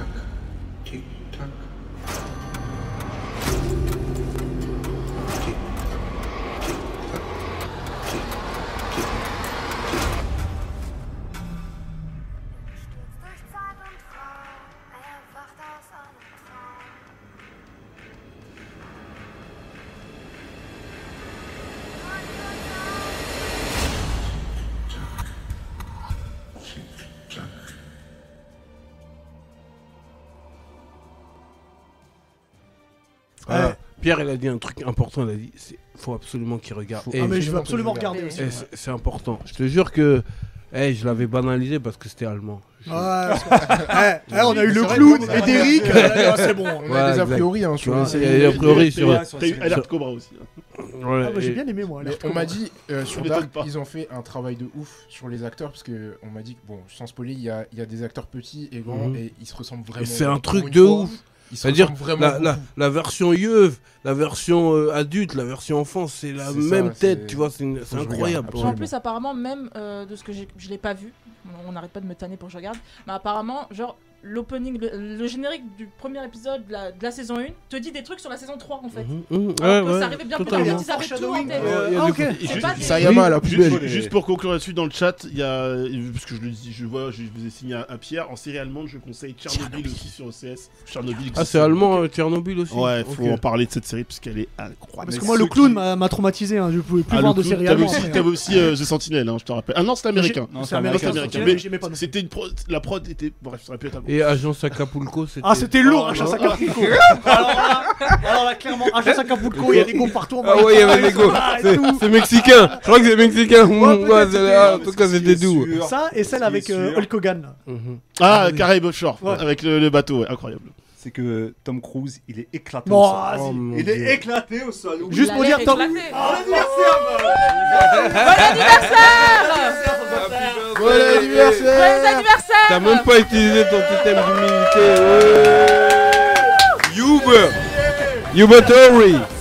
Voilà. Ouais. Pierre, il a dit un truc important. Il a dit c'est- faut absolument qu'il regarde. Faut- Eh, Ah, mais je je sais veux pas absolument que je vais regarder aussi. eh, c'est- c'est important. Je te jure que eh, je l'avais banalisé parce que c'était allemand. Je- Ouais, c'est- Eh, eh, on a eu Mais le c'est vrai, clown on a et pas Derrick. regardé. euh, là, C'est bon. On Ouais, a des a exact. priori hein, Tu sur vois, les et- séries. et a priori, T'as eu- sur. t'as eu- T'as eu Alert Cobra aussi. Ouais, Ah, bah, et- J'ai bien aimé moi. Mais l'air on cool. m'a dit euh, sur m'étonne Dark, pas. ils ont fait un travail de ouf sur les acteurs parce que on m'a dit que bon, sans spoiler, il y a, il y a des acteurs petits et grands Mhm. et ils se ressemblent Et vraiment. C'est un pour truc une de fois, ouf. Ils se C'est-à-dire ressemblent vraiment. la, la, beaucoup. la version yeuve, la version euh, adulte, la version enfant, c'est la C'est ça, même c'est- tête, tu vois, c'est une- c'est que je incroyable. regarde, Puis en absolument. plus, apparemment, même euh, de ce que j'ai- je l'ai pas vu, on- on n'arrête pas de me tanner pour que je regarde, mais apparemment, genre, l'opening, le, le générique du premier épisode de la, de la saison 1 te dit des trucs sur la saison 3 en fait. Mhm, mhm, Alors ouais, que ouais, ça arrivait bien plus tard, totalement. ils avaient tout en Foreshadowing, tête. euh, Ouais, il y a ah, des ok. C'est Juste- pas des- Sayama, la Juste, poubelle. pour- juste pour conclure là-dessus, dans le chat, il y a. Parce que je le dis, je vois, je vous ai signé à, à Pierre. En série allemande, je conseille Tchernobyl aussi sur OCS. Tchernobyl. Ah, c'est allemand, euh, Tchernobyl aussi. Ouais, Ok. faut en parler de cette série parce qu'elle est incroyable. Parce que Mais moi, le ceux clown qui- m'a m'a traumatisé, hein, je pouvais plus Ah, voir de le clown, série T'avais allemande. aussi, t'avais aussi euh, The Sentinel, hein, je te rappelle. Ah non, c'était américain. Non, C'est c'est américain, américain. c'est américain. américain, Mais- j'aimais pas non plus. C'était une pro- la prod était. Bref, ça aurait pu être un- Et Agence Acapulco, c'était. Ah, c'était lourd, Ah, Agence ah, Acapulco. alors, là, alors là, clairement, Agence Acapulco, il y a des gos partout. on Ah va- ouais, il y avait des gos. Ah, et C'est tout. c'est mexicain. Je crois que c'est mexicain. peut-être Ouais, c'est- c'était- ah, en tout cas, c'était doux. Ça et celle avec C'est euh, sûr. Hulk Hogan. là. Mhm. Ah, Ah oui. Caraïbes Offshore, Ouais. avec le, le bateau, ouais, incroyable. C'est que Tom Cruise, il est éclatant. Bon, ça. vas-y. Ah, mon il Dieu. est éclaté au sol. Oublie- Juste La pour lettre dire, Tom. éclatée. Bon anniversaire Joyeux Ah, anniversaire T'as bah, même pas utilisé ton petit thème d'humilité. ouais. Youb Yuba Tory